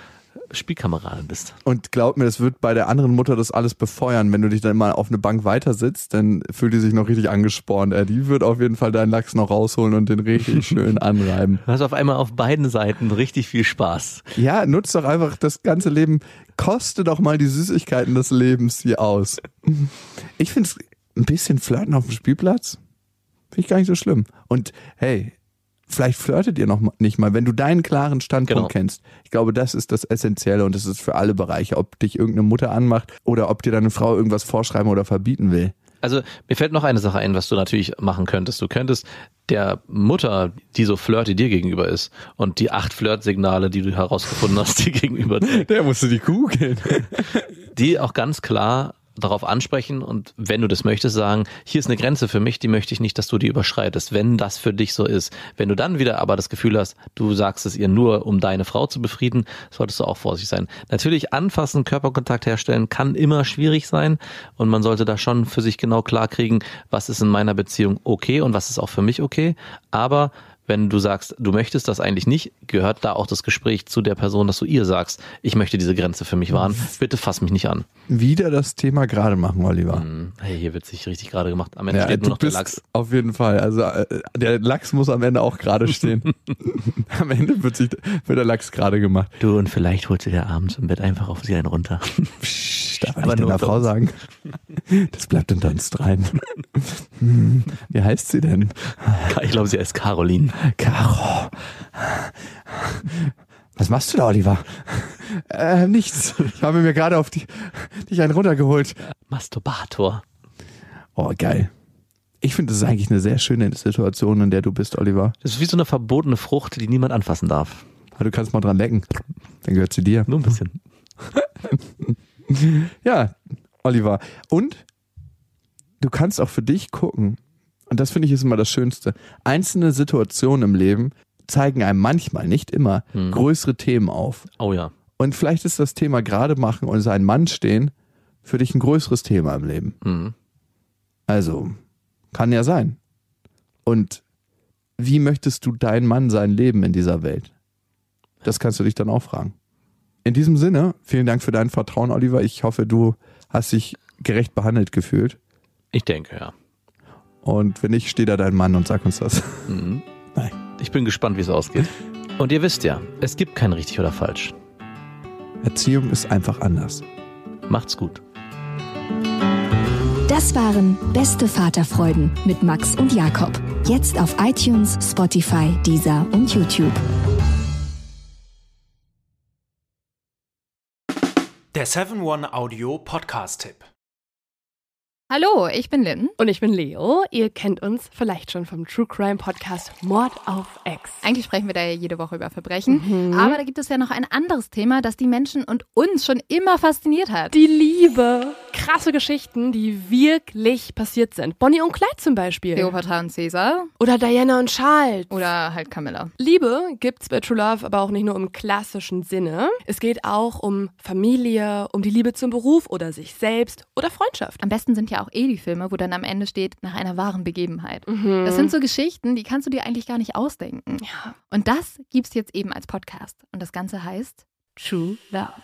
Spielkameradin bist? Und glaub mir, das wird bei der anderen Mutter das alles befeuern. Wenn du dich dann mal auf eine Bank weiter sitzt, dann fühlt die sich noch richtig angespornt. Äh, die wird auf jeden Fall deinen Lachs noch rausholen und den richtig schön anreiben. Du hast auf einmal auf beiden Seiten richtig viel Spaß. Ja, nutzt doch einfach das ganze Leben. Koste doch mal die Süßigkeiten des Lebens hier aus. Ich finde es ein bisschen flirten auf dem Spielplatz. Finde ich gar nicht so schlimm. Und hey, vielleicht flirtet ihr noch nicht mal, wenn du deinen klaren Standpunkt Genau. kennst. Ich glaube, das ist das Essentielle und das ist für alle Bereiche, ob dich irgendeine Mutter anmacht oder ob dir deine Frau irgendwas vorschreiben oder verbieten will. Also mir fällt noch eine Sache ein, was du natürlich machen könntest. Du könntest der Mutter, die so flirty dir gegenüber ist und die acht Flirtsignale, die du herausgefunden hast, die gegenüber, Der musste die googeln. die auch ganz klar darauf ansprechen und wenn du das möchtest, sagen, hier ist eine Grenze für mich, die möchte ich nicht, dass du die überschreitest, wenn das für dich so ist. Wenn du dann wieder aber das Gefühl hast, du sagst es ihr nur, um deine Frau zu befrieden, solltest du auch vorsichtig sein. Natürlich anfassen, Körperkontakt herstellen kann immer schwierig sein und man sollte da schon für sich genau klar kriegen, was ist in meiner Beziehung okay und was ist auch für mich okay. Aber wenn du sagst, du möchtest das eigentlich nicht, gehört da auch das Gespräch zu der Person, dass du ihr sagst, ich möchte diese Grenze für mich wahren, bitte fass mich nicht an. Wieder das Thema gerade machen, Oliver. Hm, Hey, hier wird sich richtig gerade gemacht. Am Ende Ja, steht nur noch der Lachs. auf jeden Fall. Also äh, der Lachs muss am Ende auch gerade stehen. am Ende wird, sich, wird der Lachs gerade gemacht. Du, und vielleicht holst du dir abends im Bett einfach auf sie einen runter. Psst, darf Aber nur deiner Frau sagen. Das bleibt unter uns dreien. Hm, Wie heißt sie denn? Ich glaube, sie heißt Caroline. Caro. Was machst du da, Oliver? Äh, nichts. Ich habe mir gerade auf die, dich einen runtergeholt. Masturbator. Oh, geil. Ich finde, das ist eigentlich eine sehr schöne Situation, in der du bist, Oliver. Das ist wie so eine verbotene Frucht, die niemand anfassen darf. Aber du kannst mal dran lecken. Dann gehört sie dir. Nur ein bisschen. Ja, Oliver. Und du kannst auch für dich gucken. Und das finde ich ist immer das Schönste. Einzelne Situationen im Leben zeigen einem manchmal, nicht immer, größere Themen auf. Oh ja. Und vielleicht ist das Thema gerade machen und sein Mann stehen für dich ein größeres Thema im Leben. Mhm. Also, kann ja sein. Und wie möchtest du dein Mann sein Leben in dieser Welt? Das kannst du dich dann auch fragen. In diesem Sinne, vielen Dank für dein Vertrauen, Oliver. Ich hoffe, du hast dich gerecht behandelt gefühlt. Ich denke, ja. Und wenn nicht, steh da dein Mann und sag uns das. Mhm. Nein. Ich bin gespannt, wie es ausgeht. Und ihr wisst ja, es gibt kein richtig oder falsch. Erziehung ist einfach anders. Macht's gut. Das waren Beste Vaterfreuden mit Max und Jakob. Jetzt auf iTunes, Spotify, Deezer und YouTube. Der 7-One-Audio-Podcast-Tipp. Hallo, ich bin Lynn. Und ich bin Leo. Ihr kennt uns vielleicht schon vom True Crime Podcast Mord auf Ex. Eigentlich sprechen wir da ja jede Woche über Verbrechen. Aber da gibt es ja noch ein anderes Thema, das die Menschen und uns schon immer fasziniert hat. Die Liebe. Krasse Geschichten, die wirklich passiert sind. Bonnie und Clyde zum Beispiel. Cleopatra und Caesar Oder Diana und Charles. oder halt Camilla. Liebe gibt's bei True Love aber auch nicht nur im klassischen Sinne. Es geht auch um Familie, um die Liebe zum Beruf oder sich selbst oder Freundschaft. Am besten sind ja auch eh die Filme, wo dann am Ende steht, nach einer wahren Begebenheit. Das sind so Geschichten, die kannst du dir eigentlich gar nicht ausdenken. Ja. Und das gibt's jetzt eben als Podcast. Und das Ganze heißt True Love.